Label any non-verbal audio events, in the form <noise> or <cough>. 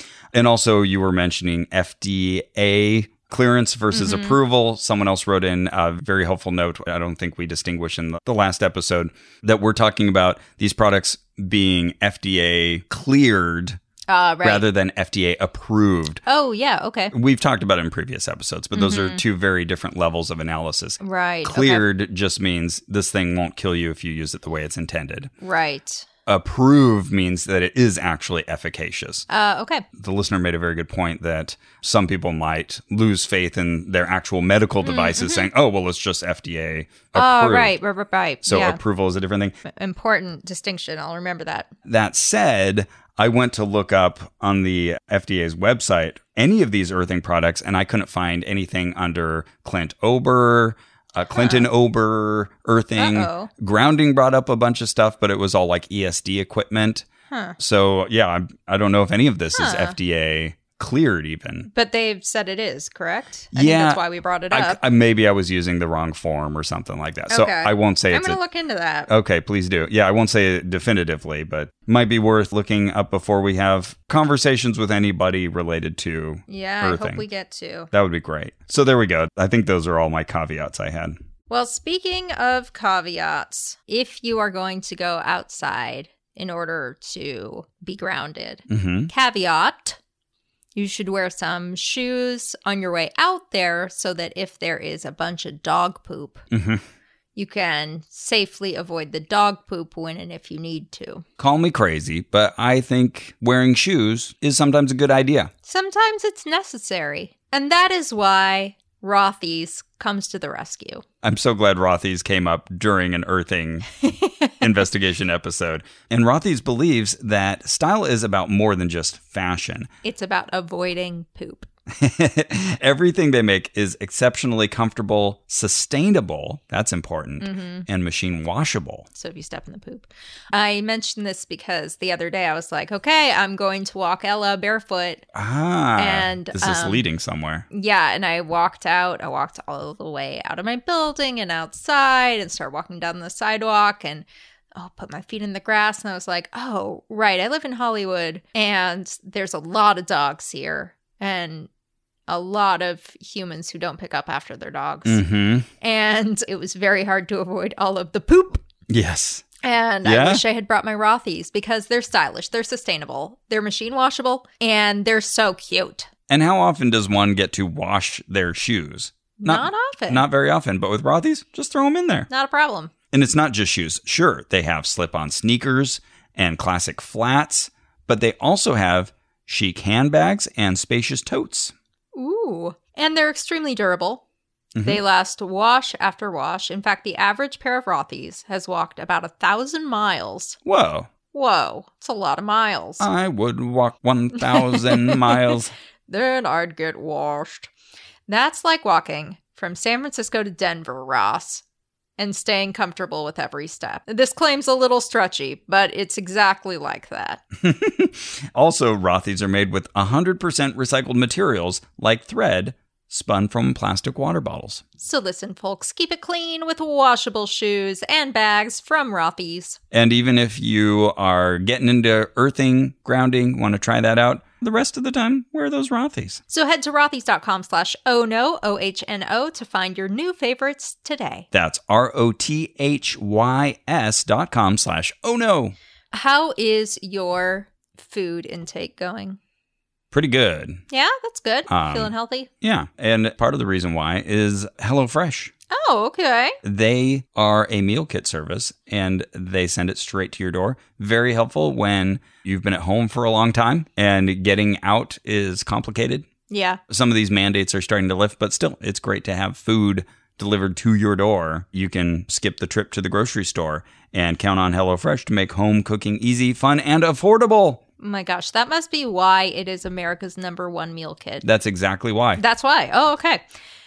And also, you were mentioning FDA clearance versus Mm-hmm. approval. Someone else wrote in a very helpful note. I don't think we distinguished in the last episode that we're talking about these products being FDA cleared Uh, right. rather than FDA approved. oh, yeah. Okay. We've talked about it in previous episodes, but those are two very different levels of analysis. Mm-hmm. Right. okay. Cleared just means this thing won't kill you if you use it the way it's intended. Right. Approve means that it is actually efficacious. Uh, okay. The listener made a very good point that some people might lose faith in their actual medical devices saying, oh, well, it's just FDA approved. Mm, mm-hmm. Oh, right. Right. Right. right. So yeah. approval is a different thing. Important distinction. I'll remember that. That said, I went to look up on the FDA's website any of these earthing products, and I couldn't find anything under Clint Ober, uh, Clinton Ober, earthing. Uh-oh. Grounding brought up a bunch of stuff, but it was all like ESD equipment. Huh. So, yeah, I'm, I don't know if any of this is Huh. FDA cleared even. But they've said it is, correct? I Yeah. Think that's why we brought it I, up. I, maybe I was using the wrong form or something like that. So Okay. I won't say I, am it's a going to look into that. Okay, please do. Yeah, I won't say it definitively, but might be worth looking up before we have conversations with anybody related to. yeah. I earthing. hope we get to. That would be great. So there we go. I think those are all my caveats I had. Well, speaking of caveats, if you are going to go outside in order to be grounded, hmm caveat you should wear some shoes on your way out there so that if there is a bunch of dog poop, hmm you can safely avoid the dog poop when and if you need to. Call me crazy, but I think wearing shoes is sometimes a good idea. Sometimes it's necessary. And that is why Rothy's comes to the rescue. I'm so glad Rothy's came up during an earthing investigation episode. And Rothy's believes that style is about more than just fashion. It's about avoiding poop. <laughs> Everything they make is exceptionally comfortable, sustainable, that's important, Mm-hmm. and machine washable. So if you step in the poop. I mentioned this because the other day I was like, okay, I'm going to walk Ella barefoot Ah. And, this is um, leading somewhere. Yeah, and I walked out. I walked all the way out of my building and outside and started walking down the sidewalk and oh, put my feet in the grass and I was like, "Oh, right. I live in Hollywood and there's a lot of dogs here and a lot of humans who don't pick up after their dogs." hmm And it was very hard to avoid all of the poop. Yes. And Yeah? I wish I had brought my Rothies because they're stylish, they're sustainable, they're machine washable, and they're so cute. And how often does one get to wash their shoes? Not- Not, often. Not very often, but with Rothy's, just throw them in there. not a problem. And it's not just shoes. Sure, they have slip on sneakers and classic flats, but they also have chic handbags and spacious totes. Ooh. And they're extremely durable. Mhm. They last wash after wash. In fact, the average pair of Rothies has walked about a thousand miles. <laughs> Whoa, Whoa, it's a lot of miles. I would walk 1,000 miles. then I'd get washed. That's like walking from San Francisco to Denver, Ross, and staying comfortable with every step. This claim's a little stretchy, but it's exactly like that. also, Rothy's are made with 100% recycled materials like thread spun from plastic water bottles. So listen, folks, keep it clean with washable shoes and bags from Rothies. And even if you are getting into earthing, grounding, want to try that out, the rest of the time, wear those Rothy's. So head to rothys.com slash oh no, O H N O, to find your new favorites today. That's R O T H Y S dot com slash oh no. How is your food intake going? Pretty good. Yeah, that's good. Um, Feeling healthy? Yeah. And part of the reason why is HelloFresh. Oh, okay. They are a meal kit service and they send it straight to your door. Very helpful when you've been at home for a long time and getting out is complicated. Yeah. Some of these mandates are starting to lift, but still, it's great to have food delivered to your door. You can skip the trip to the grocery store and count on HelloFresh to make home cooking easy, fun, and affordable. My gosh, that must be why it is America's number one meal kit. That's exactly why. That's why. Oh, okay.